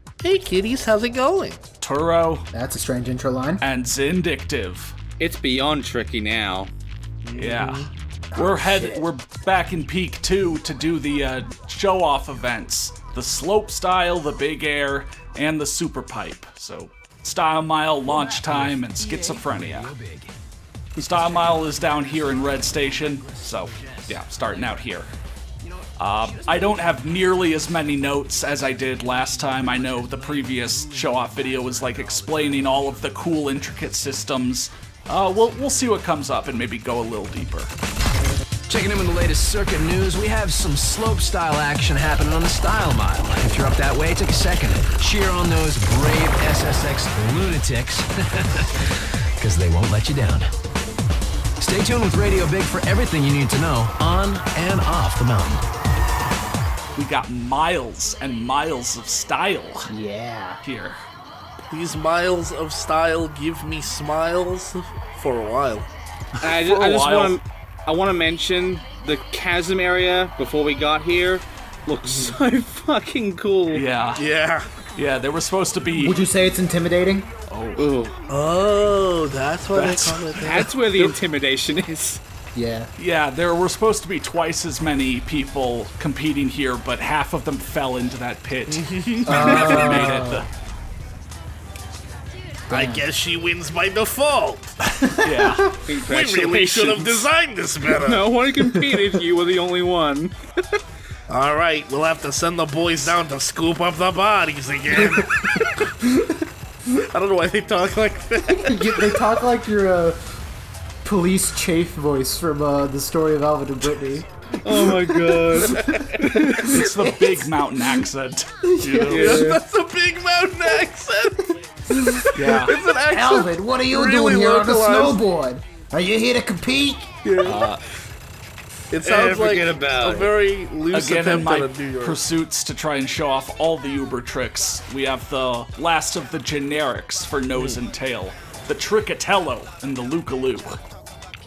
Hey kiddies, how's it going? Turo, That's a strange intro line. and Zindictive. It's beyond tricky now. Yeah. We're head we're back in peak two to do the uh, show off events. The slope style, the big air, and the super pipe. So style mile, launch time, and schizophrenia. Style mile is down here in Red Station, so yeah, starting out here. Uh, I don't have nearly as many notes as I did last time. I know the previous show-off video was like explaining all of the cool, intricate systems. Uh, we'll we'll see what comes up and maybe go a little deeper. Checking in with the latest circuit news, we have some slope style action happening on the Style Mile. If you're up that way, take a second cheer on those brave SSX lunatics, because they won't let you down. Stay tuned with Radio Big for everything you need to know on and off the mountain. We got miles and miles of style Yeah. here. These miles of style give me smiles for a while. And I For just, a I just while. want to I want to mention the chasm area before we got here looks mm. so fucking cool. Yeah, Yeah. yeah. They were supposed to be. Would you say it's intimidating? Oh. Ooh, Oh, that's what That's- they call it. there. that's where the intimidation is. Yeah. Yeah, there were supposed to be twice as many people competing here, but half of them fell into that pit. Never made it. I guess she wins by default. Yeah. We really should have designed this better. No one competed. You were the only one. All right, we'll have to send the boys down to scoop up the bodies again. I don't know why they talk like that. They talk like your uh, police chafe voice from uh, the story of Alvin and Brittany. Oh my god. It's the big mountain accent. You know? That's a big mountain accent. Yeah. It's an accent. Alvin, what are you Really doing here on a localized. snowboard? Are you here to compete? Yeah. Uh, it sounds eh, like about a it. very loose Again, in attempt my at a New York. pursuits to try and show off all the Uber tricks, we have the last of the generics for nose hmm. and tail. The Tricatello and the Lukaloo.